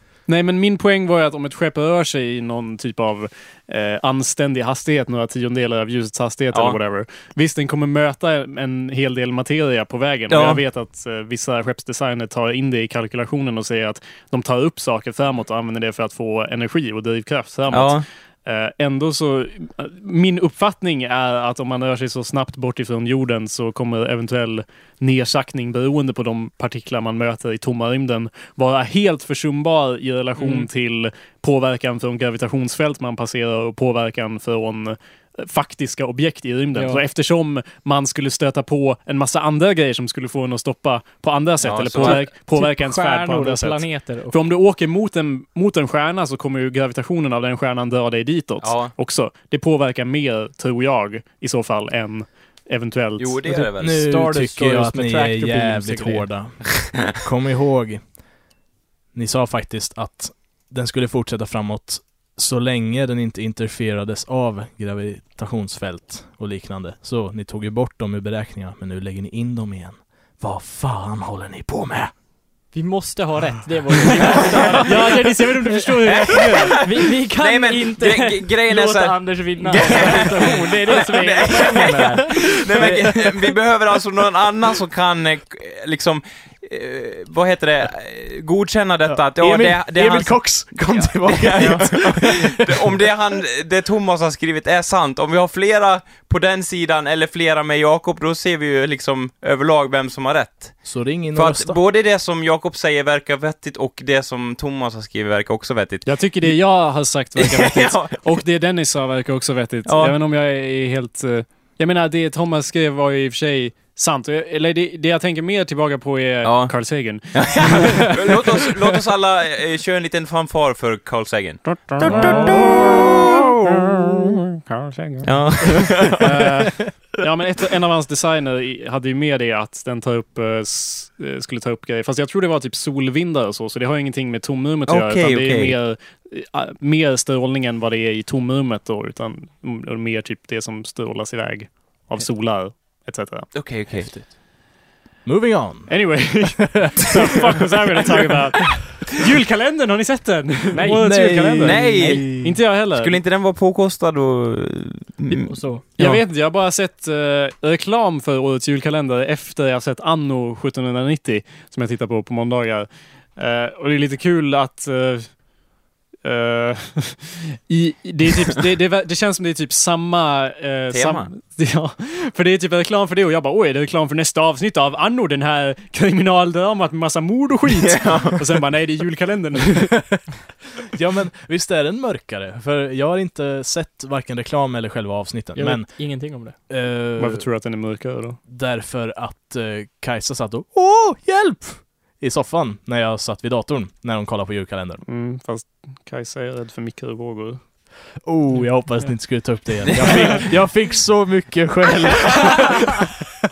Nej, men min poäng var ju att om ett skepp rör sig i någon typ av eh, anständig hastighet, några tiondelar av ljusets hastighet Ja. eller whatever. Visst, den kommer möta en hel del materia på vägen. Ja. Och jag vet att eh, vissa skeppsdesigner tar in det i kalkylationen och säger att de tar upp saker framåt och använder det för att få energi och drivkraft framåt. Ja, Eh, Ändå så, eh, min uppfattning är att om man rör sig så snabbt bort ifrån jorden så kommer eventuell nedsackning beroende på de partiklar man möter i tomma rymden vara helt försumbar i relation Mm. till påverkan från gravitationsfält man passerar och påverkan från eh, faktiska objekt i rymden. Ja. Så eftersom man skulle stöta på en massa andra grejer som skulle få en att stoppa på andra sätt Ja, eller så- påverka, påverka ens färd på typ stjärnor andra och sätt. planeter. Och, För om du åker mot en, mot en stjärna så kommer ju gravitationen av den stjärnan dra dig ditåt Ja. också. Det påverkar mer, tror jag, i så fall än eventuellt... Jo, det är det väl. Nu Star tycker jag Destroyers att med ni är tractor beams jävligt och grejer. hårda. Kom ihåg, ni sa faktiskt att den skulle fortsätta framåt så länge den inte interferades av gravitationsfält och liknande. Så ni tog ju bort dem ur beräkningarna, men nu lägger ni in dem igen. Vad fan håller ni på med? vi måste ha rätt, det var det. Ja, Dennis, jag vet inte om du förstår hur jag resonerar. Vi, vi kan Nej, men inte gre- gre- grejen är låta så här- Anders vinna gravitation. Det är det som är hela poängen med det här. Nej, men, g- vi behöver alltså någon annan som kan eh, k- liksom, eh, vad heter det, Eh, godkänna detta. Att, ja, Emil, det, det är Emil hans- Cox, kom tillbaka hit! Det- om det, han, det Thomas har skrivit är sant, om vi har flera på den sidan eller flera med Jakob, då ser vi ju liksom överlag vem som har rätt. Så ring in För och att rösta. både det som Jakob säger verkar vettigt och det som Thomas har skrivit verkar också vettigt. Jag tycker det jag har sagt verkar vettigt. Ja. Och det Dennis sa verkar också vettigt. Ja. Även om jag är helt... eh, Jag menar, det Thomas skrev var ju i och för sig sant. Och jag- Eller det, det jag tänker mer tillbaka på är Ja. Carl Sagan. låt, oss, låt oss alla eh, köra en liten fanfar för Carl Sagan. Carl Sagan. Ja. Eh, ja, men ett, en av hans designer i- hade ju med det att den tar upp, eh, s, eh, skulle ta upp grejer. Fast jag tror det var typ solvindar och så, så det har ingenting med tomrummet att göra. Okej, Utan det är okej. mer, eh, mer strålning än vad det är i tomrummet då, utan mm, och mer typ det som strålas iväg av solar. Etc. Okej, okej. Moving on! Anyway, so fuck was I gonna talk about? Julkalendern, har ni sett den? Nej, Årets julkalender. Nej. Inte jag heller. Skulle inte den vara påkostad och... Mm. Och så. Jag Ja. vet inte, jag har bara sett eh, reklam för årets julkalender efter jag sett Anno 1790 som jag tittar på på måndagar. Eh, och det är lite kul att eh, eh, i, det, är typ, det, det, det känns som det är typ samma... eh, Tema. ja, för det är typ reklam för det och jag bara oj, det är reklam för nästa avsnitt av Anno, den här kriminaldramat med massa mord och skit. Och sen bara nej, det är julkalendern. Ja men visst är den mörkare? För jag har inte sett varken reklam eller själva avsnitten. Jag men vet ingenting om det. eh, Varför tror du att den är mörkare då? Därför att eh, Kajsa satt och Åh, hjälp! I soffan när jag satt vid datorn när hon kollade på julkalendern. Mm, fast Kajsa är rädd för mikrovågor. Oh, jag hoppas ni inte skulle ta upp det igen. Jag fick, jag fick så mycket skäll.